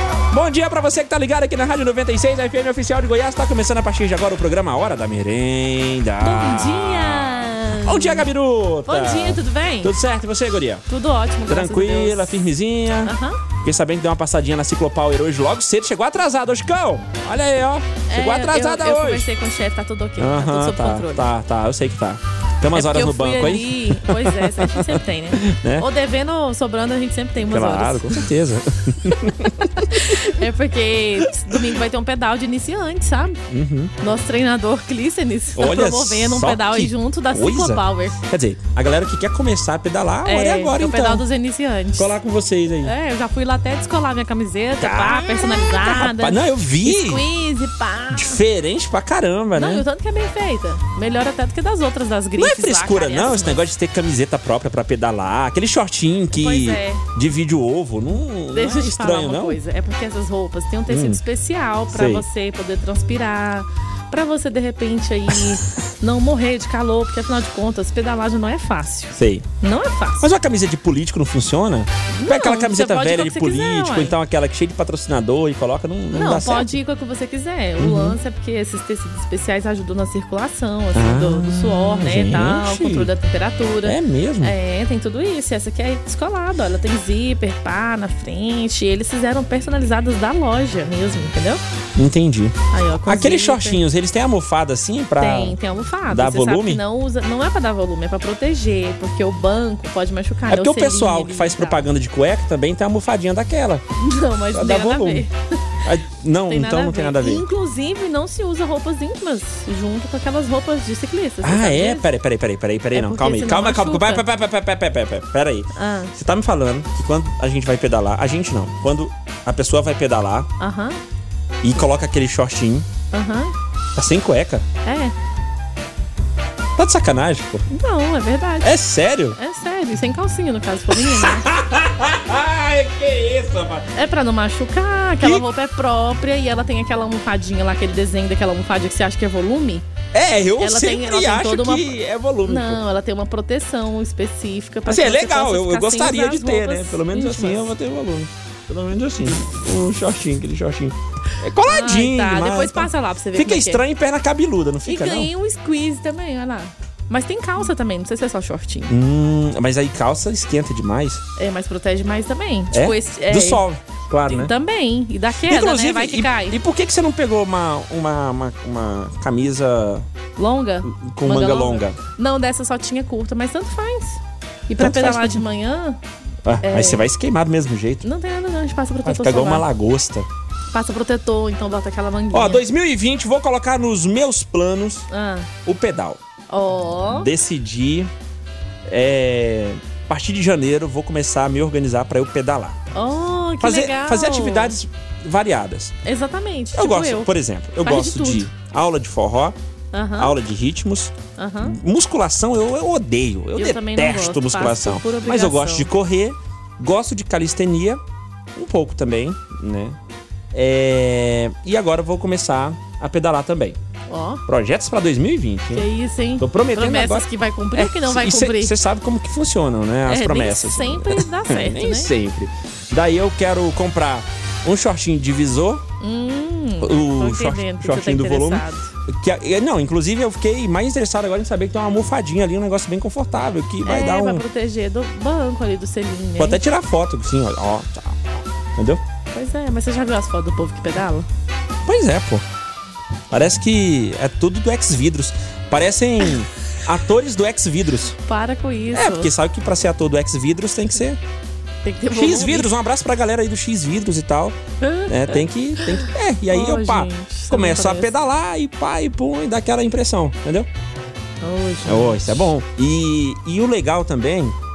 Bom dia pra você que tá ligado aqui na Rádio 96 FM Oficial de Goiás. Tá começando a partir de agora o programa Hora da Merenda. Bom dia! Ah! Bom dia, Gabiruta! Bom dia, tudo bem? Tudo certo? E você, guria? Tudo ótimo, graças a Tranquila, Deus. firmezinha. Aham. Fiquei sabendo que deu uma passadinha na Ciclopower hoje logo cedo. Chegou atrasada, Oscão! Olha aí, ó. Chegou É, eu- atrasada eu, eu hoje. conversei com o chefe, tá tudo ok, tá tudo Aham, sob tá, controle. tá, tá, eu sei que tá. Tem umas É porque horas eu no fui banco, hein? ali, Pois é, isso a gente sempre tem, né? Né? Ou devendo ou sobrando, a gente sempre tem umas Claro, horas. com certeza. É porque domingo vai ter um pedal de iniciante, sabe? Nosso treinador Clícenes tá Uhum. Olha promovendo um só pedal aí que junto da coisa. Ciclopower. Quer dizer, a galera que quer começar a pedalar, olha agora é o então. pedal dos iniciantes. Colar com vocês aí. É, eu já fui lá até descolar minha camiseta, pá, Caraca, personalizada. rapaz, não, é eu vi. né? Squeeze, pá. Diferente pra caramba, Não, e né? o tanto que é bem feita. Melhor até do que das outras, das grifes Não é frescura, não, lá, assim esse caríssimas. negócio de ter camiseta própria pra pedalar, aquele shortinho Pois que é. divide o ovo, não, não Deixa eu é te falar estranho, uma não? Hum, coisa. É porque essas roupas têm um tecido especial pra Sei. você poder transpirar. Pra você, de repente, aí não morrer de calor. Porque, afinal de contas, pedalagem não é fácil. Sei. Não é fácil. Mas uma camiseta de político não funciona? Pega aquela você camiseta pode ir velha como de você quiser, político, uai. então aquela que cheia de patrocinador e coloca, não, não, Não, dá pode certo. Uhum. ir com a que você quiser. O lance é porque esses tecidos especiais ajudam na circulação, assim, Ah, do, do suor, né, e tal. gente. Controle da temperatura. É mesmo? É, tem tudo isso. E Essa aqui é descolada, ó. Ela tem zíper, pá, na frente. Eles fizeram personalizadas da loja mesmo, entendeu? Entendi. Aí, ó, com Aqueles zíper. shortinhos, eles têm almofada assim pra. né? Tem, tem almofada. Dá Você volume? sabe que não usa, não é pra dar volume, é pra proteger, porque o banco pode machucar. É né? porque o selinho pessoal ali que e faz tal. propaganda de cueca também tem a almofadinha daquela. tá. Não, mas Pra dar não tem nada a volume. ver. Ah, Não, Tem então nada não a tem nada a ver. Inclusive, não se usa roupas íntimas junto com aquelas roupas de ciclista. você Ah, sabe é? disso? Peraí, peraí, peraí, peraí, peraí, É não. porque Calma aí, senão calma, calma. machuca. Peraí, peraí, peraí, peraí, peraí, peraí, peraí. Ah, Você tá me falando que quando a gente vai pedalar, a gente não. Quando a pessoa vai pedalar aham, e coloca aquele shortinho, aham. tá sem cueca. É. Tá de sacanagem, pô. Não, é verdade. É sério? É sério, sem calcinha, no caso, se for menino. né? Ai, que isso, rapaz. É pra não machucar, aquela Que- roupa é própria e ela tem aquela almofadinha lá, aquele desenho daquela almofadinha que você acha que é volume. É, eu Ela tem- sempre ela tem acho toda uma- que é volume. pô. Não, ela tem uma proteção específica pra Assim, é que você legal, possa eu, eu ficar sem gostaria usar de as ter, roupas né? Pelo menos assim íntimas. eu vou ter um aluno. Pelo menos assim. Um shortinho, aquele shortinho. É coladinho, Ai, tá. demais, Depois tá. passa lá pra você ver. Fica como é que é. estranho em perna cabeluda, não E fica, não? ganhei um squeeze também, olha lá. Mas tem calça também, não sei se é só shortinho. Hum, mas aí calça esquenta demais. É, mas protege mais também. É? Tipo, esse, é Do sol, claro, né? Também. E da queda, né? Vai que e, cai. e por que, que você não pegou uma, uma, uma, uma camisa Longa? com manga, longa? Não, dessa só tinha curta, mas tanto faz. E pra Tanto faz pedalar que- de manhã, Ah, Aí você vai se queimar do mesmo jeito. É. não tem nada não. A gente passa Vai protetor ficar igual uma solar. lagosta. Passa protetor, então bota aquela manguinha. Ó, 2020, vou colocar nos meus planos Ah, o pedal. ó. decidi. É, a partir de janeiro vou começar a me organizar pra eu pedalar. Ó, Oh, que Fazer, legal. fazer atividades variadas. Exatamente. Eu tipo gosto, eu. por exemplo, eu Faz gosto de de, tudo. aula de forró, Aham, aula de ritmos. aham. Musculação eu, eu odeio. Eu, Eu também não detesto gosto, musculação. faço por Mas eu gosto obrigação. de correr, gosto de calistenia, um pouco também, né? É, E agora eu vou começar a pedalar também. Ó, Projetos pra 2020. que isso, hein? Tô prometendo Promessas agora. É, que vai cumprir ou É que não vai e cê- cumprir. Você sabe como que funcionam, né? As É, nem promessas. É, sempre dá certo, nem né? sempre. Daí eu quero comprar um shortinho de visor, Hum, o tô short- entendendo que você tá shortinho do volume. interessado. Que a- eh, não, inclusive eu fiquei mais interessado agora em saber que tem uma almofadinha ali, um negócio bem confortável, que vai é, dar vai um. proteger do banco ali, do selinho. Vou hein? até tirar foto, assim, ó. ó tá. Entendeu? Pois é, mas você já viu as fotos do povo que pedala? Pois é, pô. Parece que é tudo do ex-vidros. Parecem atores do ex-vidros. Para com isso. É, porque sabe que pra ser ator do ex-vidros tem que ser tem que ter volume. X-Vidros. Um abraço pra galera aí do X-Vidros e tal. É, tem que. Tem que é, e aí Oh, eu pá, gente, isso começo não a parece. pedalar e pá, e pum, e dá aquela impressão, entendeu? Ô, gente. É, ô, isso é bom. E, e o legal também